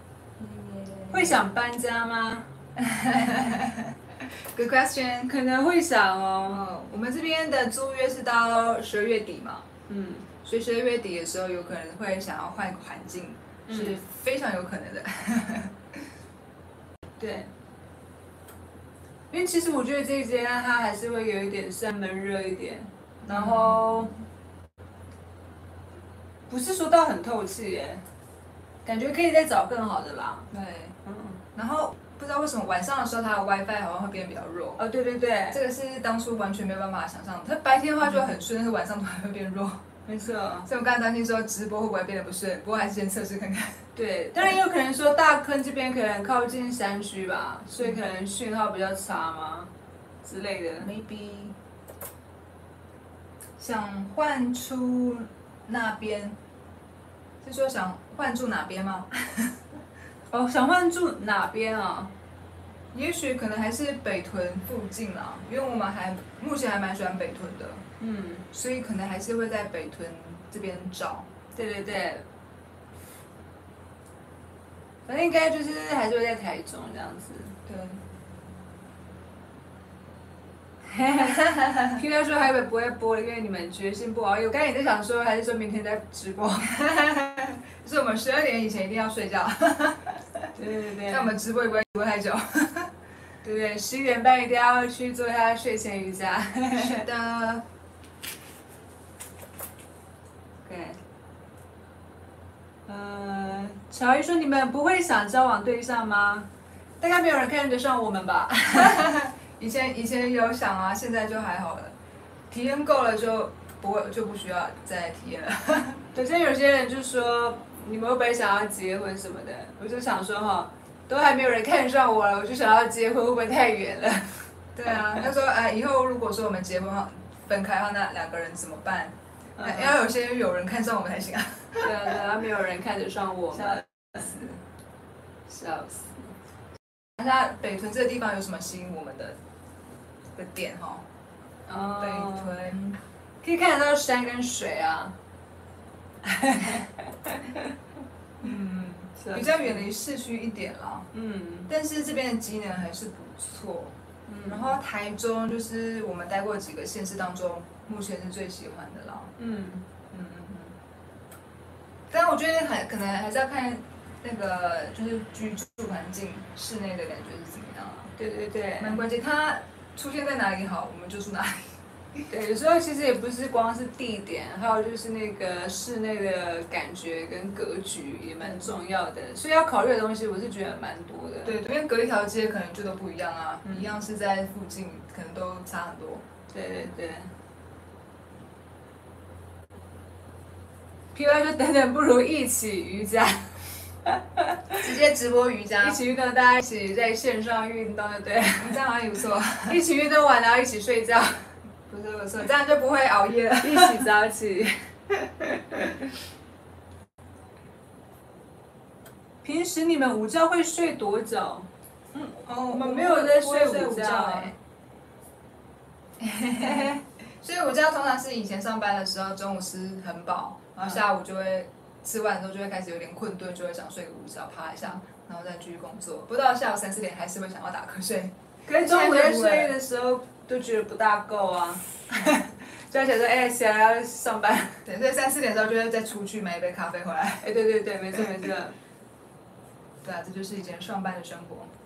会想搬家吗？ Good question。可能会想哦，哦，我们这边的租约是到十二月底嘛，嗯。所以十二月底的时候有可能会想要换一个环境，嗯是非常有可能的。 对，因为其实我觉得这一阶段它还是会有一点算闷热一点，然后不是说到很透气耶，感觉可以再找更好的啦。对，嗯，然后不知道为什么晚上的时候它的 WiFi 好像会变得比较弱。哦对对对，这个是当初完全没有办法想象的，它白天的话就很顺，但是晚上突然会变弱， 没错，所以我刚才担心说直播会不会变得不顺，不过还是先测试看看。对，当然也有可能说大坑这边可能靠近山区吧，所以可能讯号比较差嘛之类的。 Maybe 想换出那边，是说想换住哪边吗？哦，想换住哪边啊、也许可能还是北屯附近啦，因为我们还目前还蛮喜欢北屯的，嗯，所以可能还是会在北屯这边找。对对对。反正应该就是还是会在台中这样子。对，听到说还以为不会播了，因为你们决心不熬夜。我刚才也在想说，还是说明天再直播。就是我们十二点以前一定要睡觉，对对对那我们直播也不会直播太 久。对对，十一点半一定要去做一下睡前瑜伽。是的， 对。呃，乔伊说你们不会想交往对象吗？大概没有人看得上我们吧？以前以前有想啊，现在就还好了，体验够了就不会就不需要再体验 了。对，像有些人就说你们会不会想要结婚什么的，我就想说哈，都还没有人看上我了，我就想要结婚会不会太远了？ 对啊，他说哎，以后如果说我们结婚后分开的话，那两个人怎么办？哎嗯要有些有人看上我们才行啊。对啊，对啊，没有人看得上我笑们，笑死。那北屯这个地方有什么吸引我们的的点哈？北哦，屯可以看得到山跟水啊，嗯，是比较远离市区一点啦，嗯但是这边的机能还是不错。嗯，然后台中就是我们待过几个县市当中，目前是最喜欢的啦。嗯，嗯嗯嗯。但我觉得还可能还是要看那个就是居住环境室内的感觉是怎么样啊，对对对，蛮关键。它出现在哪里好，我们就住哪里。对，有时候其实也不是光是地点，还有就是那个室内的感觉跟格局也蛮重要的，所以要考虑的东西我是觉得蛮多的。对，因为隔一条街可能就都不一样啊，嗯一样是在附近，可能都差很多。对对对。P Y 说等等，不如一起瑜伽，直接直播瑜伽一，起运动，大家一起在线上运动，对不对？这样好啊像也不错， 一起运动完，然后一起睡觉， 不错不错，这样就不会熬夜了。 一起早起。 平时你们午觉会睡多久？哦，我们没有在睡午觉欸啊 所以欸午觉通常是以前上班的时候，中午吃很饱，然后下午就会吃完之后就会开始有点困顿，就会想睡个午觉，趴一下，然后再继续工作。不到下午三四点还是会想要打瞌睡。可是中午在睡的时候都觉得不大够啊， 就要想说，哎、起来要上班。 对，所以三四点的时候就会再出去买一杯咖啡回来。哎、对对对，没错没错。对啊，这就是以前上班的生活。